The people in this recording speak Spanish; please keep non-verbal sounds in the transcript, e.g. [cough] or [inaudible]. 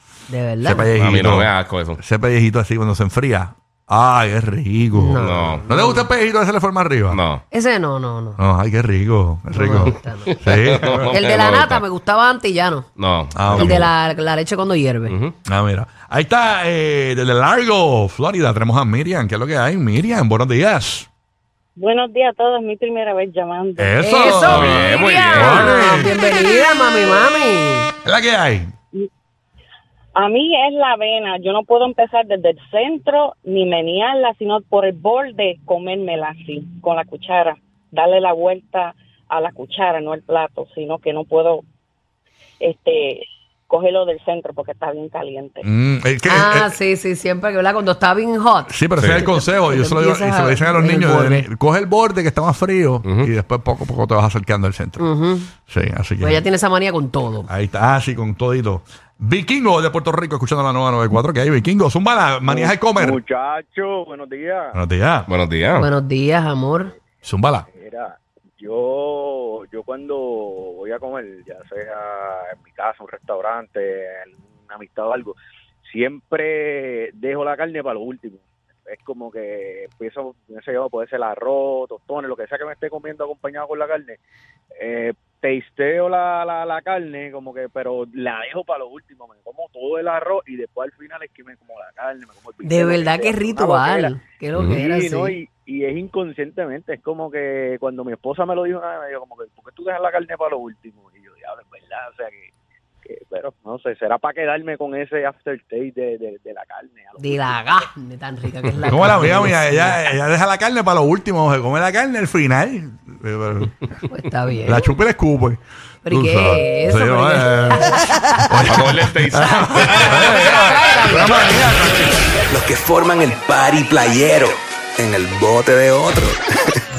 De Ese verdad. pellejito. A mí no me da asco eso. Ese pellejito así cuando se enfría. Ay, qué rico. No. ¿No te gusta el pellejito de hacerle forma arriba? No. Ese no, no, no. No, ay, qué rico. Qué rico. No me gusta, no. Sí. El de la [laughs] No me nata gusta. me gustaba antes y ya no. No. Ah, El de ok. la, la leche cuando hierve. Ah, mira. Ahí está, eh, desde Largo, Florida, tenemos a Miriam. ¿Qué es lo que hay, Miriam? Buenos días. Buenos días a todos, mi primera vez llamando. Eso. Eso, Muy bien, muy Miriam. bien. Bienvenida, mami, mami. ¿Qué es la que hay? A mí es la avena, yo no puedo empezar desde el centro ni menearla, sino por el borde comérmela así, con la cuchara, darle la vuelta a la cuchara, no al plato, sino que no puedo este cogerlo del centro porque está bien caliente. Mm, es que- Ah, eh, sí, sí, siempre que, ¿verdad? Cuando está bien hot. sí, pero ese Sí. es el consejo. Yo Te se lo digo y empiezas se lo dicen a los en el niños. borde. de- coge el borde que está más frío y después poco a poco te vas acercando al centro. Ujú. Sí, así que. Mm. Pues ella tiene esa manía con todo. Ahí está, ah, sí, con todito. Vikingo de Puerto Rico, escuchando la nueva 94 que hay. Vikingo, zumba la manías de comer. Muchachos, buenos días. Buenos días. Buenos días. Buenos días, amor. Zúmbala. Mira, yo, yo cuando voy a comer, ya sea en mi casa, un restaurante, en una amistad o algo, siempre dejo la carne para lo último. Es como que empiezo, no sé yo, puede ser arroz, tostones, lo que sea que me esté comiendo acompañado con la carne. Eh, tasteo la, la, la carne, como que, pero la dejo para lo último. Me como todo el arroz y después al final es que me como la carne, me como el De bistec, lo que verdad sea, que es una loquera. ritual. Qué lo que era, Sí, ¿no? sí. y, y es inconscientemente, es como que cuando mi esposa me lo dijo, una vez, me dijo como que, ¿por qué tú dejas la carne para lo último? Y yo, diablo, es verdad, o sea que, que- pero no sé, será para quedarme con ese aftertaste de, de, de la carne. a lo De la carne tan rica que es la ¿Cómo la carne. mía, mía? Ella, ella deja la carne para lo último, se come la carne al final. Pues está bien. La chupa y la escupe. ¿Pero y Tú qué sabes. es eso? Sí, ¿Pero qué- Para cogerle el taste. una manía, Los que forman el party playero [laughs] en el bote de otro.